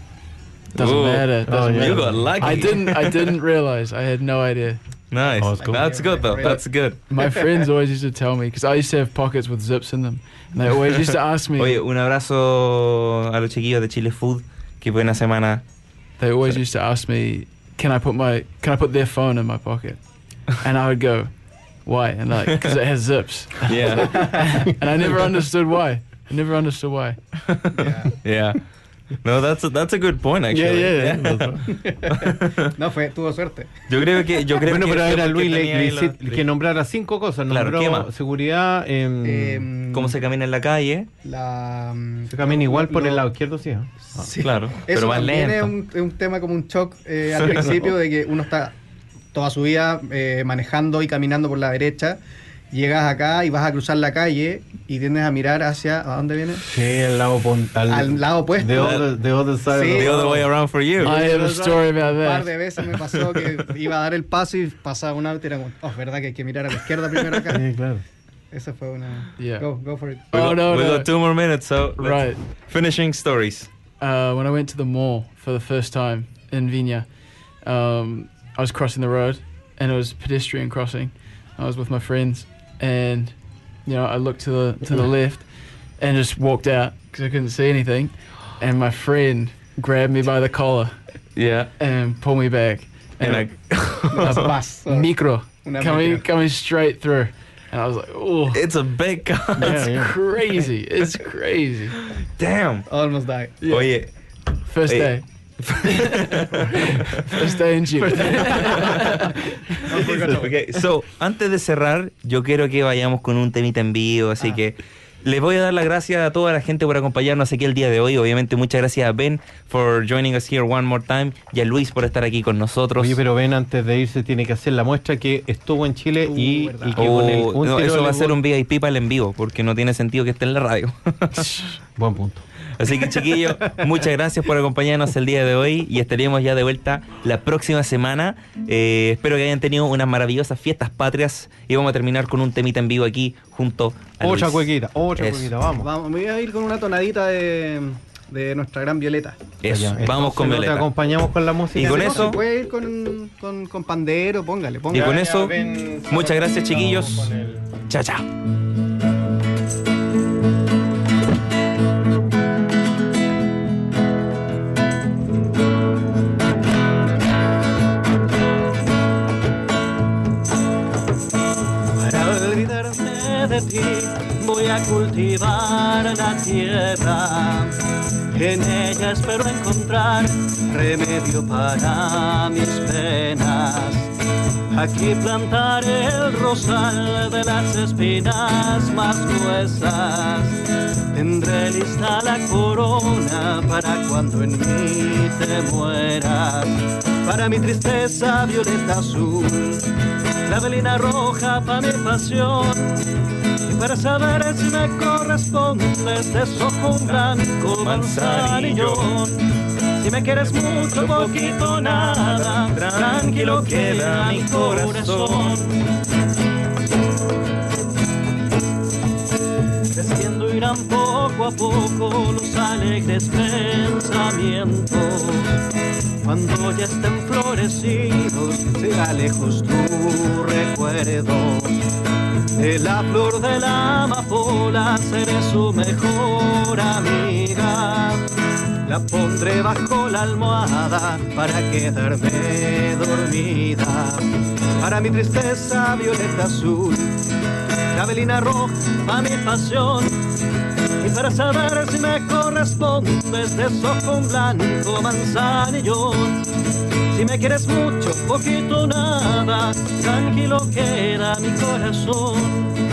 doesn't Ooh. matter. Doesn't Oh, yeah. matter. Uh. You got lucky. I didn't I didn't realize. I had no idea. Nice. Oh, that's cool. That's good, though. That's good. My friends always used to tell me because I used to have pockets with zips in them, and they always used to ask me. Oye, un abrazo a los chiquillos de Chile Food. Qué buena semana. They always used to ask me, "Can I put my Can I put their phone in my pocket?" And I would go, "Why?" And like, "Because it has zips." Yeah. And I never understood why. I never understood why. yeah. No, that's a, that's a good point, Yeah, actually. yeah. No, fue, tuvo suerte. Yo creo que. Yo creo Bueno, que pero yo era porque Luis le, tenía le ahí hice- los- que nombrara cinco cosas. Claro, Nombró ¿qué más? seguridad, em, Eh, Mm. Cómo se camina en la calle. la, se camina igual por lo- el lado izquierdo, sí. ¿eh? Sí. Claro, Eso pero más también lento. Es un, es un tema como un shock eh, al principio de que uno está toda su vida eh, manejando y caminando por la derecha. Llegas acá y vas a cruzar la calle y tiendes a mirar hacia. ¿A dónde viene? Sí, el lado pon- al, Al lado opuesto. The other, the other side. Sí. The other way around for you. I have a story about Un par de that. veces me pasó que iba a dar el paso y pasaba un auto y era como, oh, verdad que hay que mirar a la izquierda primero acá. Sí, claro. Esa fue una. Yeah. Go, go for it. We Oh got- no, we no. got two more minutes, so. let's- Right. Finishing stories. uh, when I went to the mall for the first time in Vinja, um, I was crossing the road and it was pedestrian crossing. I was with my friends and you know I looked to the to the left and just walked out because I couldn't see anything. And my friend grabbed me by the collar Yeah. and pulled me back. And And Vas, vas. a micro Una coming micro. coming straight through. And I was like, oh, it's a big car. that's yeah. crazy. It's crazy. Damn. Almost die. Yeah. Oye, First Hey. day. First day in June. Ok, so, antes de cerrar, yo quiero que vayamos con un temita en vivo, Ah. así que les voy a dar las gracias a toda la gente por acompañarnos aquí el día de hoy. Obviamente, muchas gracias a Ben for joining us here one more time y a Luis por estar aquí con nosotros. Oye, pero ven, antes de irse tiene que hacer la muestra que estuvo en Chile y, Uh, verdad. y que Oh, con el- un no, tiro eso le va a ser bot- un VIP para el en vivo, porque no tiene sentido que esté en la radio. Buen punto. Así que, chiquillos, muchas gracias por acompañarnos el día de hoy y estaremos ya de vuelta la próxima semana. Eh, espero que hayan tenido unas maravillosas fiestas patrias y vamos a terminar con un temita en vivo aquí junto a Otra Luis. cuequita, otra Eso. cuequita, vamos. Vamos, me voy a ir con una tonadita de, de nuestra gran Violeta. Eso, Allá. vamos Entonces, con ¿no Te Violeta. acompañamos con la música. Y con No, eso- si puede ir pues, con, con, con pandero, póngale, Y póngale. con Ya, eso, ven, muchas gracias, Vamos chiquillos. con el- Chao, chao. Para olvidarme de ti voy a cultivar la tierra. En ella espero encontrar remedio para mis penas. Aquí plantaré el rosal de las espinas más gruesas. Tendré lista la corona para cuando en mí te mueras. Para mi tristeza violeta azul, la velina roja para mi pasión. Y para saber si me correspondes desojo un blanco manzanillón si me quieres mucho poquito nada tranquilo queda mi corazón creciendo irán poco a poco los alegres pensamientos cuando ya estén florecidos será lejos tu recuerdo de la flor de la amapola seré su mejor amiga. La pondré bajo la almohada para quedarme dormida. Para mi tristeza violeta azul, la velina roja a mi pasión. Y para saber si me correspondes de un blanco manzanillón. Si me quieres mucho, poquito, nada, tranquilo queda mi corazón.